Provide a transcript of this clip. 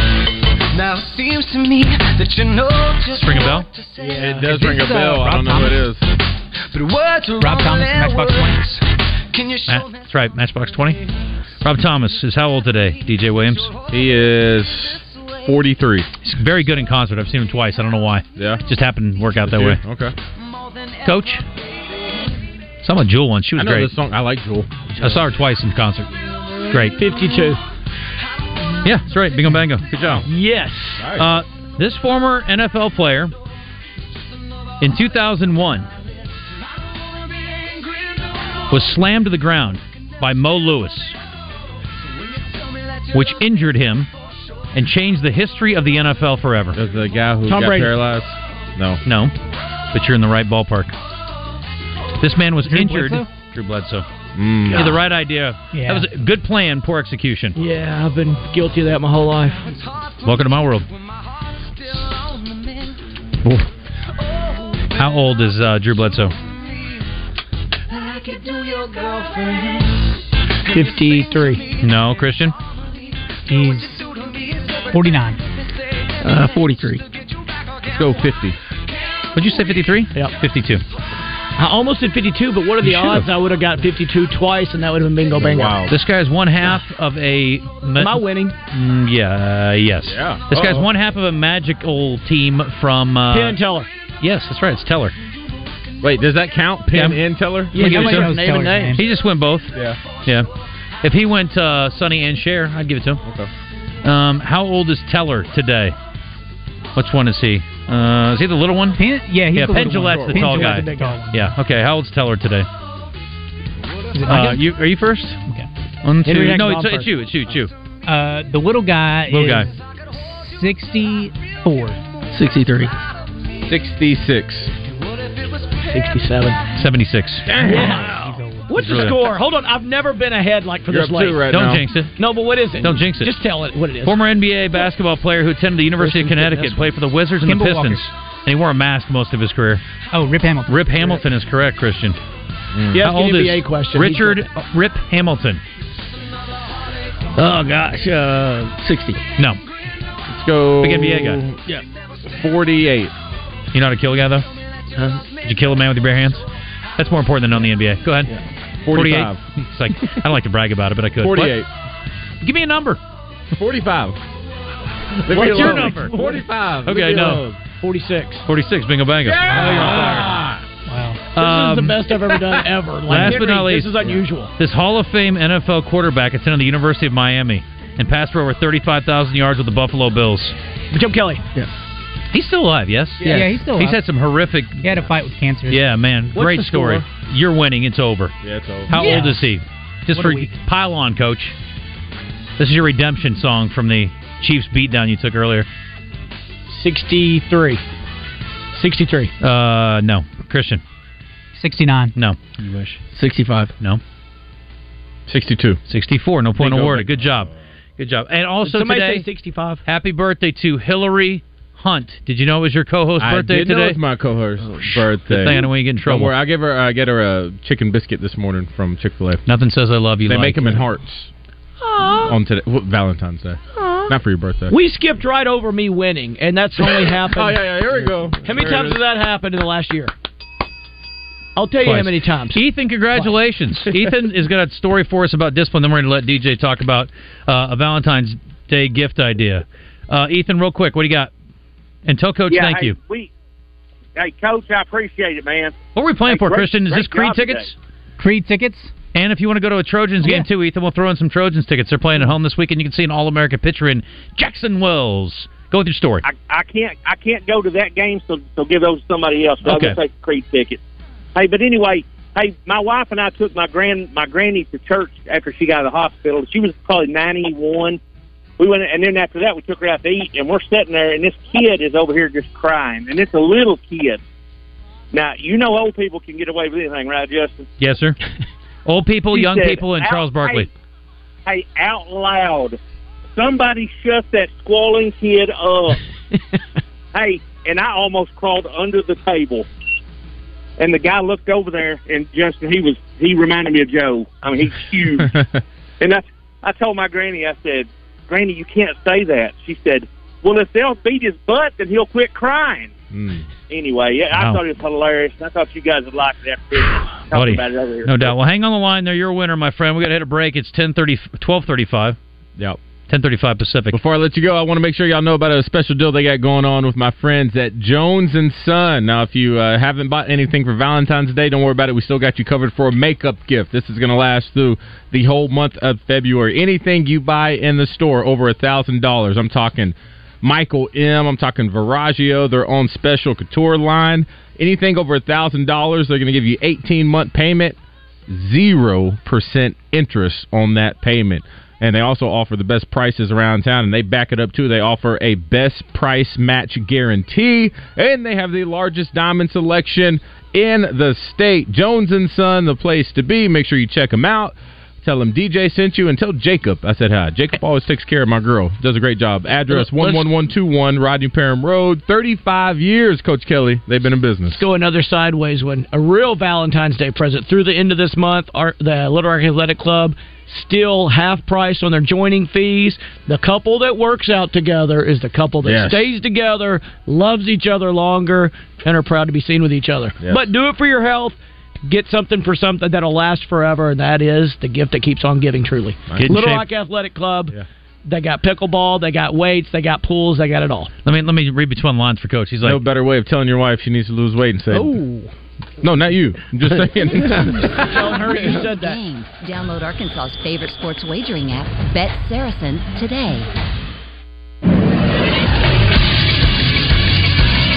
Now it seems to me that you know just Ring a bell? It does ring a bell. I don't know who it is. But words are Rob Thomas, Matchbox 20. Can you show Ma- that's right, Matchbox 20. Rob Thomas is how old today, DJ Williams? He is 43. He's very good in concert. I've seen him twice. I don't know why. Yeah. Just happened to work out that Yeah, way. Okay. Coach? Saw my Jewel once. She was I know great. this song. I like Jewel. I saw her twice in concert. Great. 52. Yeah, that's right. Bingo Bango. Good job. Yes. Uh, this former NFL player in 2001 was slammed to the ground by Mo Lewis, which injured him and changed the history of the NFL forever. Does the guy who Tom got Brady. paralyzed? No. No. But you're in the right ballpark. This man was Drew injured. Bledsoe? Drew Bledsoe. Mm. Yeah, the right idea. Yeah. That was a good plan, poor execution. Yeah, I've been guilty of that my whole life. Welcome to my world. Oof. How old is uh, Drew Bledsoe? 53. No, Christian? He's 49. Uh, 43. Let's go 50. Would you say 53? Yeah. 52. I Uh, almost did 52, but what are the You should've. odds I would have got 52 twice and that would have been bingo bango? This guy's one half um, of a. Am I winning? Mm, yeah, uh, yes. Yeah. This guy's Uh-oh. one half of a magical team from. Uh, Penn and Teller. Yes, that's right. It's Teller. Wait, does that count? Penn and Teller? Yeah, nobody knows Name and Teller's name. name. He just went both. Yeah. Yeah. If he went uh, Sonny and Cher, I'd give it to him. Okay. Um, how old is Teller today? Which one is he? Uh, is he the little one? yeah, he's yeah. the Penn little one. Gillette's the Penn tall Gillette's guy. the big guy. Yeah. Okay. How old's Teller today? it my Uh, turn? you, are you first? Okay. One, two. Henry no, Heckenbaum it's, it's first. you. It's you. It's you. Uh, the little guy Little is guy. 64. 63. 66. 67. 76. What's Really? the score? Hold on, I've never been ahead like for You're this up late. two right Don't now. jinx it. No, but what is it? Don't jinx it. Just tell it what it is. Former NBA basketball player who attended the University of Listen to Connecticut, this played for the Wizards and the Kimball Pistons, and he wore a mask most of his career. Oh, Rip Hamilton. Rip Hamilton is correct, Christian. Mm. You asked How an old NBA is question. Richard Rip Hamilton? Oh, gosh. Uh, 60. No. Let's go. Big NBA guy. Yeah. 48. You know how to kill a guy, though? Did you kill a man with your bare hands? That's more important than knowing the NBA. Go ahead. 45. It's like, I don't like to brag about it, but I could. 48. What? Give me a number. 45. What's Leave me your alone. number? 45. Leave Okay, me no. alone. 46. 46, bingo bango. This is Um, the best I've ever done ever. Like, last Henry, but not least, This is unusual. This Hall of Fame NFL quarterback attended the University of Miami and passed for over 35,000 yards with the Buffalo Bills. Jim Kelly. Yeah. He's still alive, yes? Yeah, yeah, he's still He's alive. had some horrific. He had a fight with cancer. Yeah, man. Mm-hmm. What's great the story. You're winning. It's over. Yeah, it's over. How Yeah. old is he? What Just a for week. pile on, coach. This is your redemption song from the Chiefs beatdown you took earlier. 63. 63. Uh, no. Christian. 69. No. You wish. 65. No. 62. 64. No point Bingo. awarded. Good job. Good job. And also somebody today, say 65? happy birthday to Hillary Hunt. Did you know it was your co-host I birthday did know today? Oh, it's my co-host's birthday. Good thing I know we ain't get in trouble. Don't worry, I give her. I get her a chicken biscuit this morning from Chick Fil A. Nothing says I love you. They like- make them in hearts on today wh- Valentine's Day. Not for your birthday. We skipped right over me winning, and that's only happened. Oh, yeah, yeah, here we go. How many There it times is. has that happened in the last year? I'll tell you how Twice. many times. Ethan, congratulations. Ethan has got a story for us about discipline. Then we're going to let DJ talk about uh, a Valentine's Day gift idea. Uh, Ethan, real quick, what do you got? And tell Coach, Yeah, thank hey, you. We, hey, coach, I appreciate it, man. What are we playing Hey, for, great- Christian? Is great this Creed job tickets? today. Creed tickets. And if you want to go to a Trojans game too, Ethan, we'll throw in some Trojans tickets. They're playing at home this weekend. You can see an All America pitcher in Jackson Wells. Go with your story. I can't I can't go to that game, so so give those to somebody else. So I'll Okay. just take the Creed ticket. Hey, but anyway, hey, my wife and I took my grand my granny to church after she got out of the hospital. She was probably ninety one. We went and then after that we took her out to eat and we're sitting there and this kid is over here just crying and it's a little kid. Now you know old people can get away with anything, right, Justin? Yes, sir. Old people, She young said, people, and "Out- Charles Barkley. Hey, out loud, somebody shut that squalling kid up. hey, and I almost crawled under the table. And the guy looked over there, and Justin, he was he reminded me of Joe. I mean, he's huge. and I, I told my granny, I said, "Granny, you can't say that." She said, Well, if they'll beat his butt, then he'll quit crying. Hmm. Anyway, yeah, I Wow. thought it was hilarious. and I thought you guys would like it after talking Buddy, about it over here. No doubt. Well, hang on the line there. You're a winner, my friend. We got to hit a break. It's 10:30, 12:35. Yep. 10:35 Pacific. Before I let you go, I want to make sure y'all know about a special deal they got going on with my friends at Jones and Son. Now, if you uh, haven't bought anything for Valentine's Day, don't worry about it. We still got you covered for a makeup gift. This is going to last through the whole month of February. Anything you buy in the store over a thousand dollars, I'm talking Michael M. I'm talking Viraggio, their own special couture line. Anything over a thousand dollars, they're going to give you 18 month payment zero percent interest on that payment. And they also offer the best prices around town, and they back it up too. They offer a best price match guarantee, and they have the largest diamond selection in the state. Jones and Son, the place to be. Make sure you check them out. Tell them DJ sent you, and tell Jacob I said hi. Jacob always takes care of my girl. Does a great job. Address Let's- one one one two one Rodney Parham Road. Thirty five years, Coach Kelly. They've been in business. Let's go another sideways one. A real Valentine's Day present through the end of this month. Our, the Little Rock Athletic Club still half price on their joining fees. The couple that works out together is the couple that Yes. stays together, loves each other longer, and are proud to be seen with each other. Yes. But do it for your health. Get something for something that'll last forever, and that is the gift that keeps on giving. Truly, Get in Little shape. Rock Athletic Club. They got pickleball, they got weights, they got pools, they got it all. Let me let me read between lines for Coach. He's like, no better way of telling your wife she needs to lose weight and say, "Oh, no, not you." I'm just saying. Tell her you said that. Games. Download Arkansas's favorite sports wagering app, Bet Saracen, today.